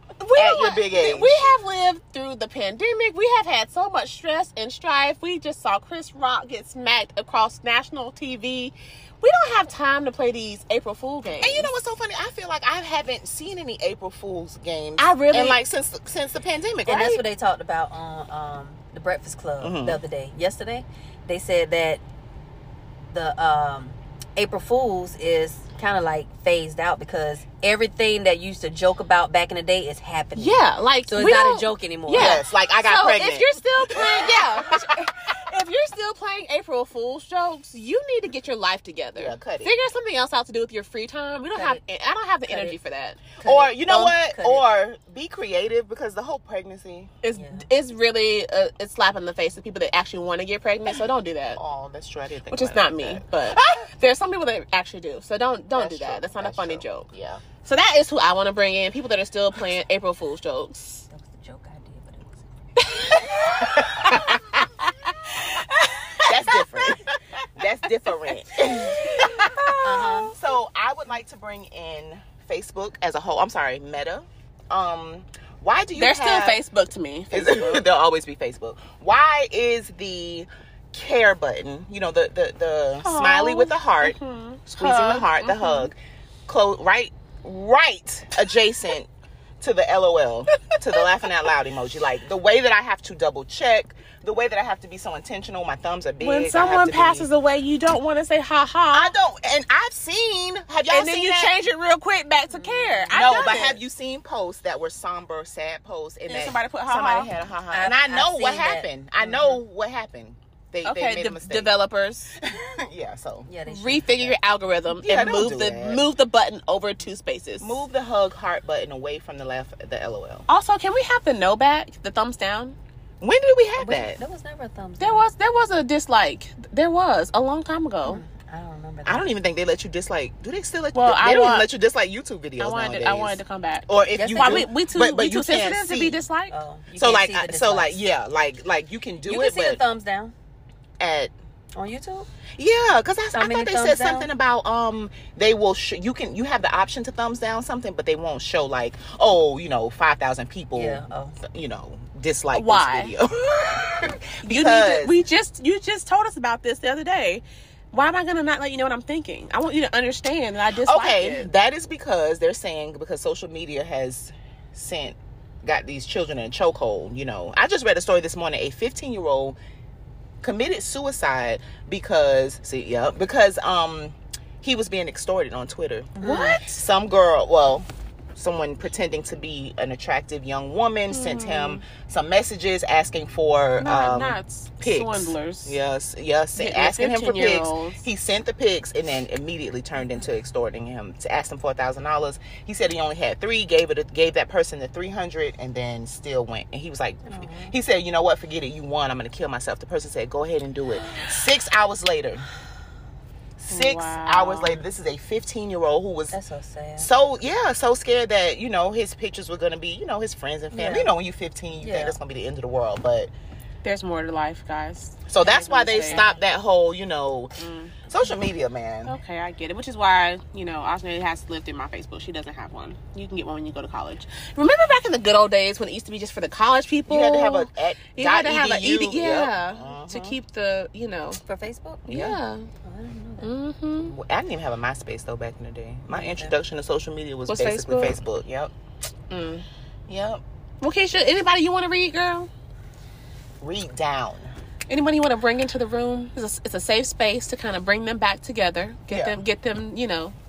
we At don't- your big age. We have lived through the pandemic. We have had so much stress and strife. We just saw Chris Rock get smacked across national TV. We don't have time to play these April Fool games. And you know what's so funny? I feel like I haven't seen any April Fool's games. I really- and like since since the pandemic. And that's right? what they talked about on um, the Breakfast Club Mhm. the other day. Yesterday, they said that the um, April Fools is kind of like phased out because everything that you used to joke about back in the day is happening. Yeah, like So it's we not don't- a joke anymore. Yeah. Yes, like I got so pregnant. If you're still playing, yeah. if you're still playing April Fool's jokes, you need to get your life together. Yeah, cut it. Figure something else out to do with your free time. We don't Cut have. I don't have the Cut energy it. for that. Cut or it. you know Don't what? cut Or it. be creative because the whole pregnancy. It's Yeah. it's really a, a slap in the face to people that actually want to get pregnant. So don't do that. Oh, that's true. I didn't think Which is about not it me, like that. but there's some people that actually do. So don't don't That's do that. true. That's not a funny true. joke. Yeah. So that is who I want to bring in. People that are still playing April Fool's jokes. That was the joke I did, but it was That's different. That's different. Uh-huh. So I would like to bring in Facebook as a whole. I'm sorry, Meta. Um, why do you? They're have- still Facebook to me. Is- There'll always be Facebook. Why is the care button? You know the the the smiley with the heart, squeezing the Mm-hmm. Hug. Mm-hmm. heart, the hug, close right right adjacent to the LOL, to the laughing out loud emoji. Like the way that I have to double check, the way that I have to be so intentional. My thumbs are big. I When have someone to be- passes away, you don't want to say ha ha. I don't, and I've seen. Have y'all and then seen you that? change it real quick back to care. Mm-hmm. I no, done but it. have you seen posts that were somber, sad posts, and Then that somebody put ha-ha. somebody had a ha ha, I've- and I I've know what seen that. Mm-hmm. happened. I know what happened. They, they Okay, made de- a mistake. developers yeah, so yeah, they should. refigure your algorithm Yeah, and don't move do the that. move the button over two spaces. move the hug heart button away from the left, the LOL. Also, can we have the no back, the thumbs down? When did we have Wait, that? There was never a thumbs There up. was there was a dislike. There was a long time ago. Mm-hmm. I don't remember that. I don't even think they let you dislike. Do they still let? Well, they I don't even want- let you dislike YouTube videos I wanted nowadays. to, I wanted to come back. Or if Yes, Oh, you they Why do, we, we too but, but we too you can't sensitive to see. be disliked? Oh, you So can't like, see the I- so like, dislikes. yeah, like like you can do you it, can see the but thumbs down at on YouTube. Yeah, because I, So I many thought they thumbs said down? something about um they will sh- you can you have the option to thumbs down something, but they won't show like oh you know five thousand people Yeah. Oh. you know dislike Why? this video You need because to, we just you just told us about this the other day. Why am I gonna not let you know what I'm thinking? I want you to understand that I dislike okay it. that is because they're saying because social media has sent got these children in a chokehold. You know, I just read a story this morning. A 15 year old committed suicide because see, yeah, because um he was being extorted on Twitter. What? Some girl, well, someone pretending to be an attractive young woman sent him some messages asking for Hmm. Not, um, not pigs. swindlers. Yes, yes, Hitting asking him for pics. 15-year-olds. He sent the pics and then immediately turned into extorting him to ask him for a thousand dollars. He said he only had three, gave it, gave that person the three hundred, and then still went. And he was like, he said, you know what, forget it, you won. I'm gonna kill myself. The person said, go ahead and do it. Six hours later. Six Wow. hours later, this is a 15 year old who was That's so sad. so yeah, so scared that you know his pictures were gonna be you know his friends and family. Yeah. You know when you're 15, you Yeah. think that's gonna be the end of the world. But There's more to life, guys. so that's why they Yeah. stopped that whole you know social media man. Mm, Okay, I get it. Which is why, you know, Osnay has lived in my Facebook. She doesn't have one. You can get one when you go to college. Remember back in the good old days when it used to be just for the college people? You had to have a at, You had to have an .edu, ED, E yep. yeah, to Mhm. keep the, you know, For Facebook? Oh, yeah. Mm-hmm. Well, I didn't even have a MySpace though back in the day. My introduction to social media was, Was basically Facebook. Facebook? Yep. Mm. Yep. Well, Keisha, anybody you want to read, girl? Read down. Anybody you want to bring into the room? It's a, it's a safe space to kind of bring them back together. Get Yeah. them, get them, you know.